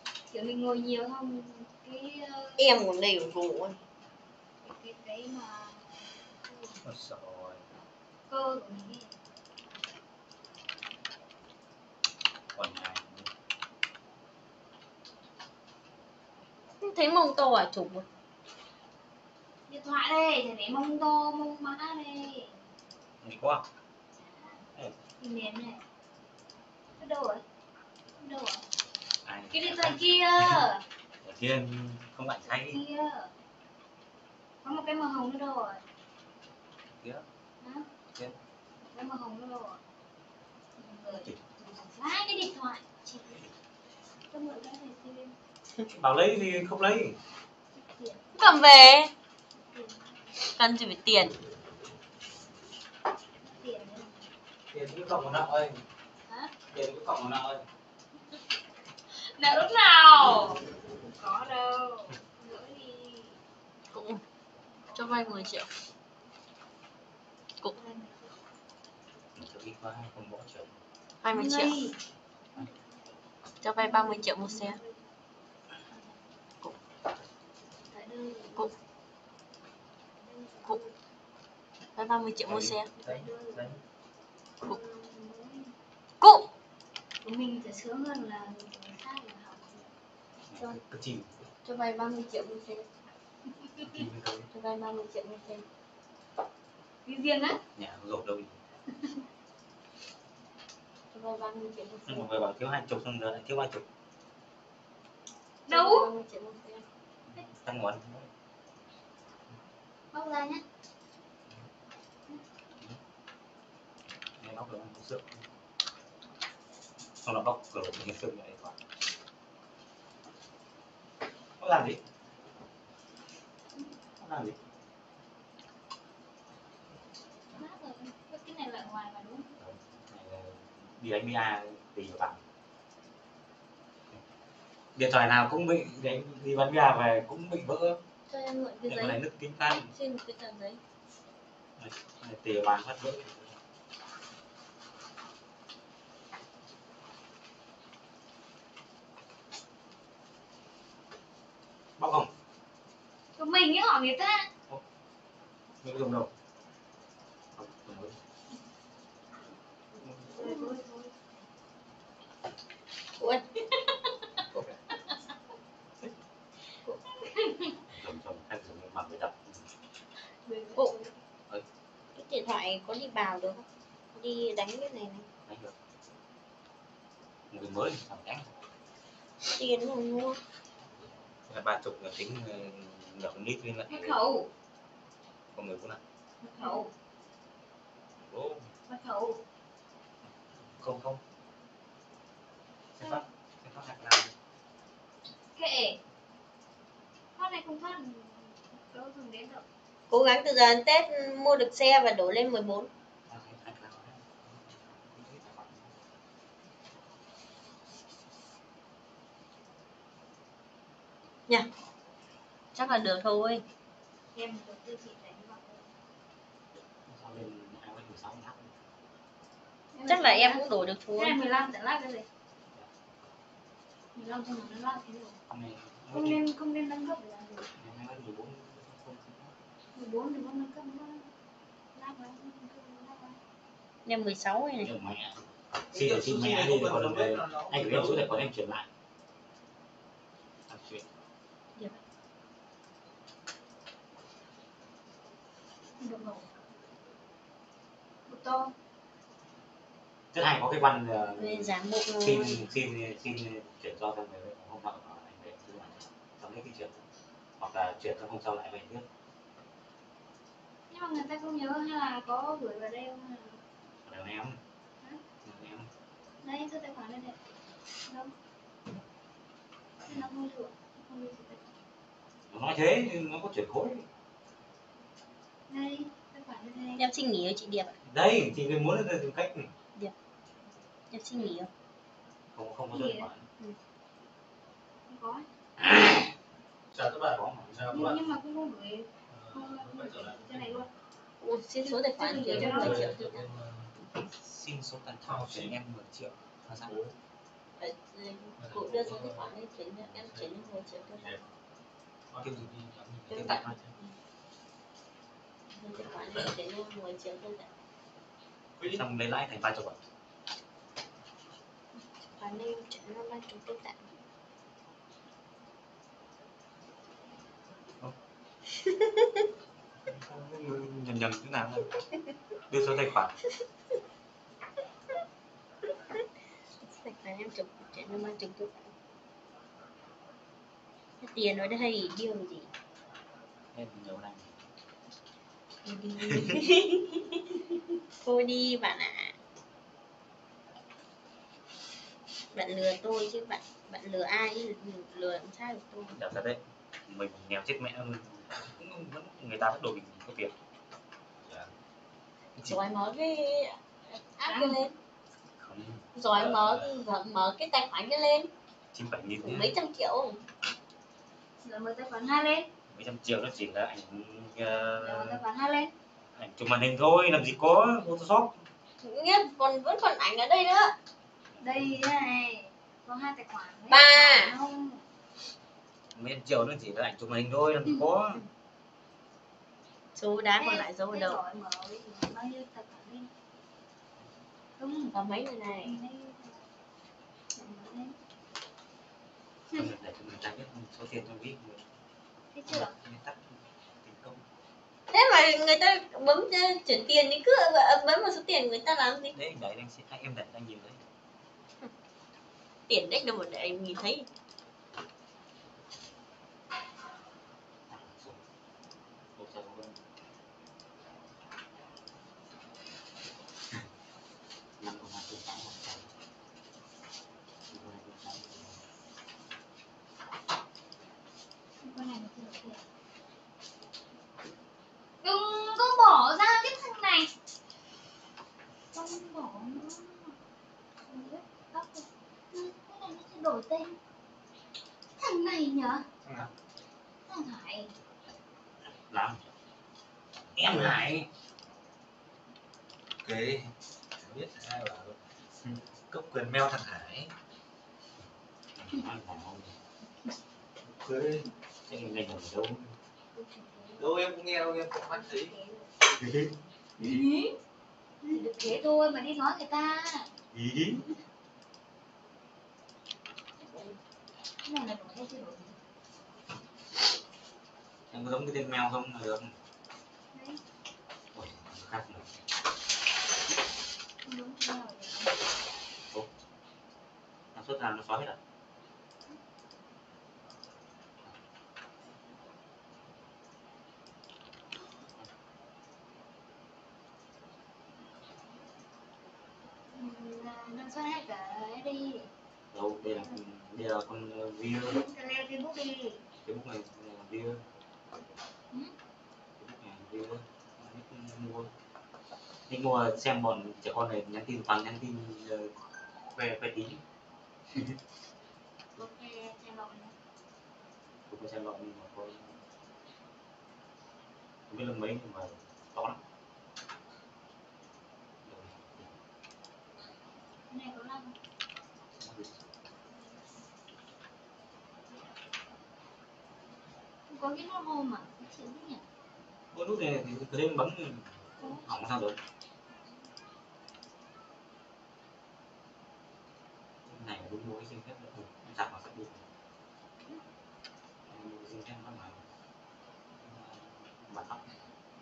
Kiểu mình ngồi nhiều không? Cái ờ, em còn đầy vụ cái cái, cái mà Ôi trời ơi. cơ của mình còn này thấy mông to à chụp điện thoại đây thì để mông to mông mã đây. Nghĩ quá. Thì nền này. Cái đâu rồi cái đâu rồi. Cái điện thoại kia. Ở kia không ảnh hay. Kia. Có một cái màu hồng nữa đâu rồi. Kia. Hả? Kia. cái màu hồng nữa đâu rồi hai cái điện thoại. Chị. Cho mượn cái này xem bảo lấy thì không lấy. Cầm về. Cần chỉ phải tiền? Tiền tiền cái cổng nợ ơi. Hả? Tiền cái cổng nợ ơi. Nợ lúc nào? Không có đâu. Cũng cho vay 10 triệu. Cũng. Cứ chuyện 20 triệu. cho vay 30 triệu một xe Cũng. Cũng. vay 30 triệu một xe. cũng của mình sẽ sướng hơn là chìm cho vay 30 triệu một mới tới cho vay 30 triệu một xem đi riêng á? Nhà không rộp đâu cho vay 30 triệu một nhưng xem mà người bảo thiếu hai chục xong giờ lại thiếu ba chục. Cho đâu? Vay 30 triệu một xem tăng nguồn bóc ra nhá nghe bóc được không? Sướng xong là bóc cửa cái sương này còn nó làm gì? Nó làm gì? Cái này là ngoài mà đúng không? Là đi đánh bia tùy vào bạn điện thoại nào cũng bị đánh đi bắn bia về cũng bị vỡ. Cho em mượn cái mà này giấy nứt kính tan. xin một cái tờ giấy. Này vào bạn phát vỡ. Bóc không? Của mình ấy hỏi người ta không có dùng đâu không dùng đâu. thôi thôi thôi ui dùng dùng hay dùng bằng để đập Ụ. cái điện thoại có đi vào được không? Đi đánh cái này này. Đánh được. Người mới làm đánh. Tiền mà mua. Là ba chục là tính nhập lít lên lại mật khẩu. Con người cũng là mật khẩu. Ồ, mật khẩu. Không không. Sẽ phát sẽ phát hạt nào? Kệ. Thoát này không thoát đâu dùng đến đâu cố gắng từ giờ đến Tết mua được xe và đổ lên 14 hạt nào chắc là được thôi. Em chắc là em cũng đổ được thôi. Này 15 sẽ lát cái gì? 15 trong nó lát cái gì? Hôm nay không nên không nên nâng cấp làm gì hai mươi mười bốn không 14 thì không cấp lát nó không cấp nữa, lát nó. em 16 này. Này xin được xin mẹ đi còn về anh gửi em số tài khoản em chuyển lại. Chuyện. To. thứ hai có cái văn ờ, xin xin xin chuyển cho thằng hôm bảo anh về thứ này xong lấy cái chuyển hoặc là chuyển cho hôm sau lại về tiếp Nhưng mà người ta không nhớ hay là có gửi vào đây không? đều em đều em Đây, số tài khoản đây này. Đâu? Nó không được. Không được nó nói thế nhưng nó có chuyển khối Đây, tài khoản đây này. em xin nghỉ ở chị Điệp ạ đây mình muốn là tìm cách em xin nghỉ không không không có số tài khoản Không có. chào các bạn có mà chào các Nhưng, bạn nhưng mà cũng không gửi. Cái này luôn. Ủa, xin số tài khoản chuyển cho 10 triệu thì xin số tài khoản chuyển em 10 triệu. Là sao? Ờ, cụ đưa số tài khoản ấy chuyển cho em chuyển cho 10 triệu cho gì thôi số tài khoản ấy chuyển cho 10 triệu cho sao xong lấy lãi thành ba chục ạ. Khoản này chuyển nó ba chục cho tặng nhầm nhầm thế nào? Đây? đưa số tài khoản. Tài khoản em cho ba chục cho tặng cái tiền ở đây điêu gì? Em nhiều này Thôi đi bạn ạ. Bạn lừa tôi chứ bạn bạn lừa ai? Chứ lừa làm sao được tôi? Đẹp thật đấy mình nghèo chết mẹ luôn vẫn người ta vẫn đổ mình có tiền Chỉ rồi mở cái app kia lên. Không. Rồi mở mở cái tài khoản kia lên. Chín bảy nghìn mấy trăm triệu. Rồi mở tài khoản hai lên. mấy trăm triệu nó chỉ là ảnh Rồi mở uh, tài khoản hai lên. ảnh chụp màn hình thôi làm gì có photoshop. Nghĩa còn vẫn còn ảnh ở đây nữa. Đây này. Có hai tài khoản. Ba. mấy trăm triệu nó chỉ là ảnh chụp màn hình thôi làm gì có số đá còn lại số ở Thế đâu. có mấy người này. Rồi để cho người ta biết số tiền trong ví người. Thấy chưa? Thế mà người ta bấm chuyển tiền thì cứ bấm vào số tiền người ta làm gì? Đấy đẩy đang anh em đẩy đang nhìn đấy. Tiền đếch đâu mà để anh nhìn thấy À, rồi. Ôi trời ơi. Năm của mặt tôi sáng một trời. Tôi vừa vừa sáng. con này là chưa được tiền đừng có bỏ ra cái thằng này không bỏ nó Không biết, tóc rồi. Ừ, cái này nó sẽ đổi tên thằng này nhở Thằng nào? thằng hải Làm. Em Hải. ok biết ai bảo cấp quyền mail thằng Hải Ăn vào không? ok Chứ mình ngành ở đâu? đâu em cũng nghe đâu em cũng mắt thấy chỉ được thế thôi mà đi nói người ta Ý. cái này là đổi hay chưa đổi Em có giống cái tên mèo không là được. đấy Ôi, khác nữa. không đúng rồi Nó xuất ra nó xóa hết ạ. là nó xóa hết cả ấy đi Đâu, đây là đây là con view cái leo facebook đi Facebook này là view Ừ. Facebook này view Nick mua. Nick mua xem bọn trẻ con này nhắn tin toàn nhắn tin ờ, khoe khoe tí. Ok xem Tôi có xem bọn nhưng mà có không biết là mấy nhưng mà to lắm. Cái này có lắm không có cái nút home mà chữ thế nhỉ? Có nút này thì cứ đến bấm hỏng sao được này đúng cái xin phép được chặt vào sắp đi. Xin phép nó mà bản lóc